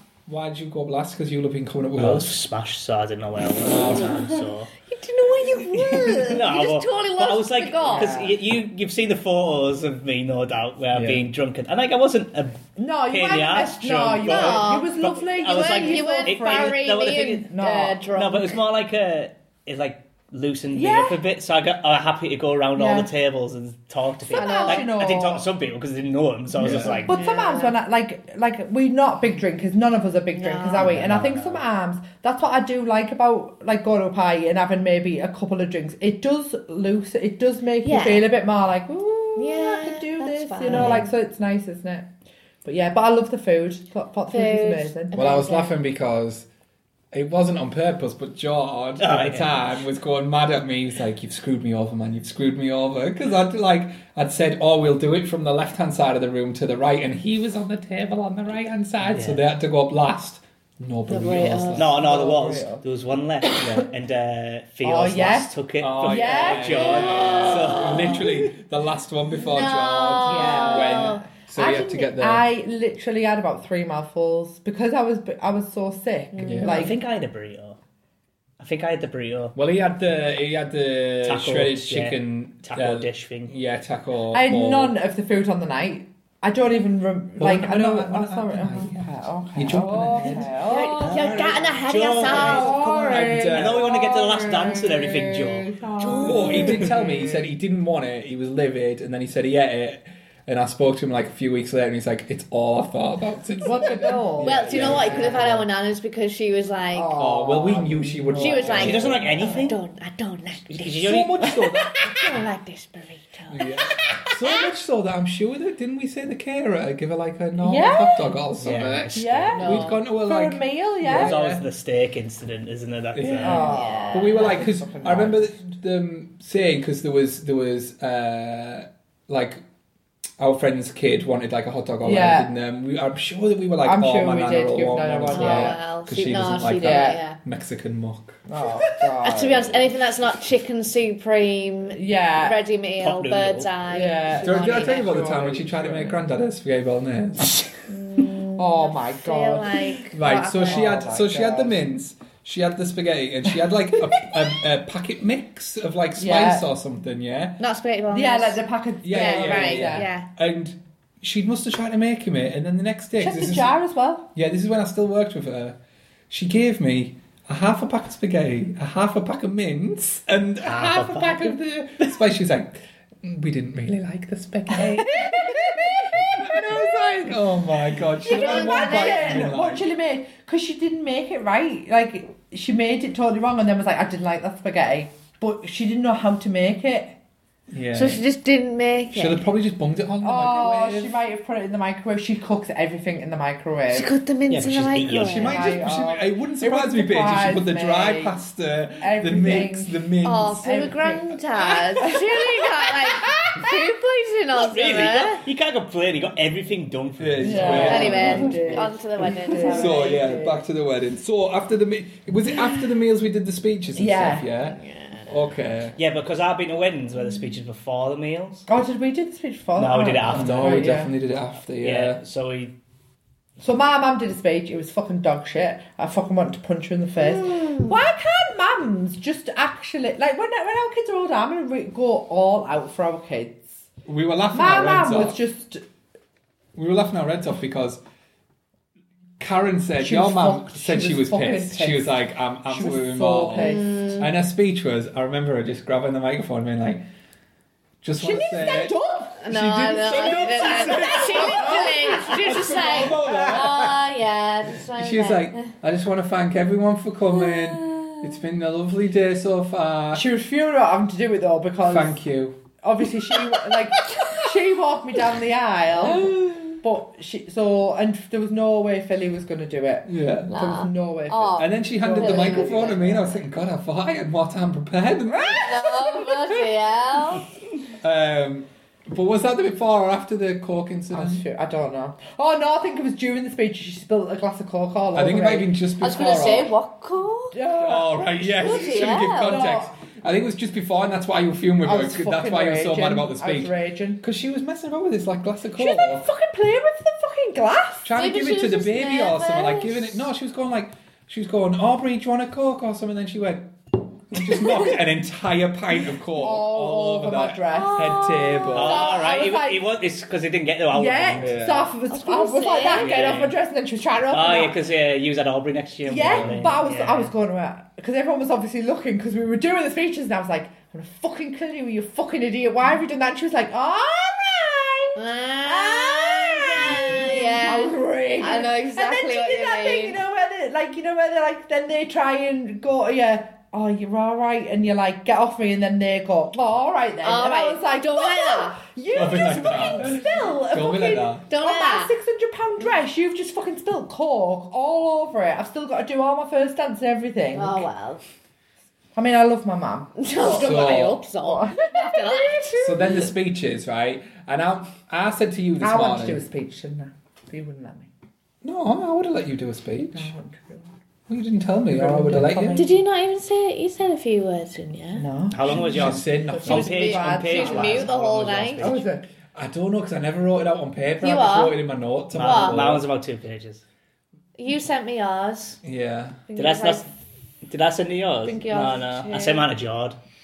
Why did you go up last? Because you'll have been coming up uh, with Well, I was us. smashed, so I didn't know where I was. all the time, so. You didn't know where you were. No, you just well, totally but lost I was like, the goal. because you you've seen the photos of me, no doubt, where I've Yeah. been drunken, and like I wasn't a No, you Pain in weren't. the ass, messed- No, drunk, you but- weren't. It was but lovely. I You was weren't. like- You you were- weren't it- weren't. very no, but the thing mean, is- uh, No. drunk. No, but it was more like a it's like loosened Yeah. me up a bit, so I got I happy to go around all Yeah. the tables and talk to people. Somehow, Like, you know. I didn't talk to some people because I didn't know them, so I was Yeah. just like, But sometimes when I like like we're not big drinkers, none of us are big drinkers, are we? And I No, think no. sometimes that's what I do like about like going to a party and having maybe a couple of drinks. It does loose it does make Yeah. you feel a bit more like, ooh, yeah, I Yeah, could do that's this. You fine. know, like so it's nice, isn't it? But yeah, but I love the food. Pot, pot food Food. is amazing. Well, I was Amazing. laughing because it wasn't on purpose, but George Oh, at the yeah. time was going mad at me. He's like, "You've screwed me over, man. You've screwed me over." Because I'd like I'd said, "Oh, we'll do it from the left hand side of the room to the right," and he was on the table on the right hand side, so Yeah. they had to go up last. No burritos. burritos. No, no, there Oh, was. yeah. There was one left, and uh, Oh, Fios yeah. last took it Oh, from yeah. John. Literally the last one before No. George Yeah. went. So I you had to didn't- get there. I literally had about three mouthfuls because I was I was so sick. Mm. Yeah. So I Like think I had a burrito. I think I had the burrito well, he had the he had the Taco, shredded yeah. chicken taco uh, dish thing. Yeah, taco. I had bowl. none of the food on the night. I don't even rem- Well, like. no, I know. no, I no, saw no, it. no, Okay, okay, You're jumping okay, You're, you're getting ahead of John. yourself. Come on, Sorry. and, uh, I know we want to get to the last dance and everything, Joe. Oh, he did tell me. He said he didn't want it. He was livid, and then he said he ate it. And I spoke to him like a few weeks later, and he's like, "It's all I thought about since." What the bill? Well, do you know what? You could have had our nanas because she was like, Oh well, we knew she would. she was like, She doesn't like I anything. don't, I don't like this. She so only- much so. That, I don't like this burrito. yeah. So much so that I'm sure that didn't we say the carer give her like a normal Yeah. hot dog or something? Yeah. Yeah. No. We'd gone to her For like a meal, It yeah. Oh. was always the steak incident, isn't it? That's, uh, Yeah. But we were like, because I remember them saying because there was there was uh, like our friend's kid wanted like a hot dog or Yeah. whatever, didn't um, we, I'm sure that we were like, I'm oh, sure my we nana did will give want Nana one as one, Oh, well. yeah. well, 'Cause she, she no, doesn't she like did, that. yeah. Mexican mock. Oh, Uh, God. to be honest, anything that's not chicken supreme, Yeah. ready meal, Pot noodle. bird's eye. Yeah. she Did I- won't did I eat tell you it. about the time when she tried to make granddad a spaghetti bolognese? Oh my I feel god. like right, what so she happened? had Oh my so she had the God. mince, she had the spaghetti, and she had like a, a, a packet mix of like spice Yeah. or something, yeah. not spaghetti bolognese. yeah, like the packets. Yeah, yeah, yeah, right, yeah. yeah. And she must have tried to make him it, and then the next day, Check 'cause the this is- jar as well. Yeah, this is when I still worked with her. She gave me a half a pack of spaghetti, a half a pack of mince, and a half, a pack, of the spice. She was like, "Mm, "We didn't really like the spaghetti." and I was like, "Oh my god!" She You had can one bite and imagine was what like, she made because she didn't make it right. Like she made it totally wrong, and then was like, "I didn't like that spaghetti," but she didn't know how to make it. yeah. So she just didn't make should have it. probably just bunged it on the Oh, microwave. she might have put it in the microwave. She cooks everything in the She microwave. cut the Yeah, mince but in she's the eating it. microwave. She might just. She, Right, it wouldn't It surprise me, wouldn't bitch, if she surprise put the dry me. pasta, Everything. the mix, the mince. Oh, for the Everything. granddad. She really got like food poisoning or Not something. really. You can't- You can't complain. You got everything done for Yeah, you. yeah. Anyway, on to the wedding. sorry. So yeah, back to the wedding. So after the me- was it after the meals we did the speeches and Yeah. stuff? Yeah. Yeah. Okay. Yeah, because I've been to weddings where the speeches before the meals. Oh, did we do the speech before? No, we did it Oh, after. no, Right, we yeah. definitely did it after. Yeah. so we. So my mum did a speech. It was fucking dog shit. I fucking wanted to punch her in the face. Why can't mums just actually like when when our kids are older? I'm gonna re- go all out for our kids. we were laughing My our mum heads was off. just we were laughing our heads off because Karen said She your was mum fucked. said She she was, was fucking pissed. She was pissed. like, "I'm she was absolutely so mortal." pissed. And her speech was, I remember her just grabbing the microphone and being like, "Just She want to didn't say." stand up. No, no, I didn't stand up, didn't. She literally, she was just like, oh yeah. Just like She was that. like, "I just want to thank everyone for coming. It's been a lovely day so far. She was furious at having to do it though because Thank you." obviously she like she walked me down the aisle. But she so and there was no way Philly was gonna do it. Yeah. There was no way. Oh. And then she handed the Yeah. microphone to me, and I was thinking, God, I thought I had more time prepared than that. no, bloody hell. Um, but was that the before or after the cork I'm incident? sure. I don't know. Oh no, I think it was during the speech. She spilled a glass of coke all over I think it me. might have been just I before. was going to say, or- what called? Yeah. Oh, right, yeah. Bloody Should have give hell. context. I think it was just before, and that's why you were fuming with I her. was 'cause fucking That's why you were so raging. mad about the I was speech. raging. Because she was messing around with this like glass of She was cola, like fucking playing with the fucking glass. trying to Maybe give she it to was the just baby or something, like nervous. giving it. No, she was going like, she was going, Aubrey, do you want a coke or something? And then she went. and Just knocked an entire pint of coke all, All over my that dress. head table. Oh, I right. was It, like- it was it's because it didn't get the album. Yeah, Yeah. so half of us, was I gonna was like say. that, getting Yeah. off my dress, and then she was trying to open Oh yeah, it. because yeah, you was at Aubrey next year. weren't Yeah, you? but I was Yeah. I was going around because everyone was obviously looking because we were doing the speeches and I was like, I'm gonna fucking kill you, you fucking idiot. Why have you done that? And she was like, all right. Ah, I was yeah. raging. I know and then exactly she what did you that thing, mean. you know, where they, like you know where they like then they try and go, yeah, oh you're all right, and you're like, get off me, and then they go, oh, all right then. All and I right. was like, Don't "Fuck like off. that. You Don't be just like that. fucking spill a Don't be fucking like that. Don't on like that that. six hundred pound dress. You've just fucking spilled cork all over it. I've still got to do all my first dance and everything. Oh well. I mean, I love my mum. I've done my ups on. After that. So then the speeches, right? And I, I said to you this I wanted to do a morning, speech, didn't I? But you wouldn't let me. No, I would have let you do a speech. No, true. Well, you didn't tell me, or I would have let you. Did you not even say it? You said a few words, didn't you? No. How long was She your said She on was nothing. page? On bad. She page was wise, mute the how long whole was your night. speech? Oh, is it? I don't know because I never wrote it out on paper. I You just are. wrote it in my notes. on Mine Wow. my mine was phone. about two pages. You sent me yours. Yeah. Did I, that's, did I send you yours? Think yours no, is no. I shared. sent mine to Jord.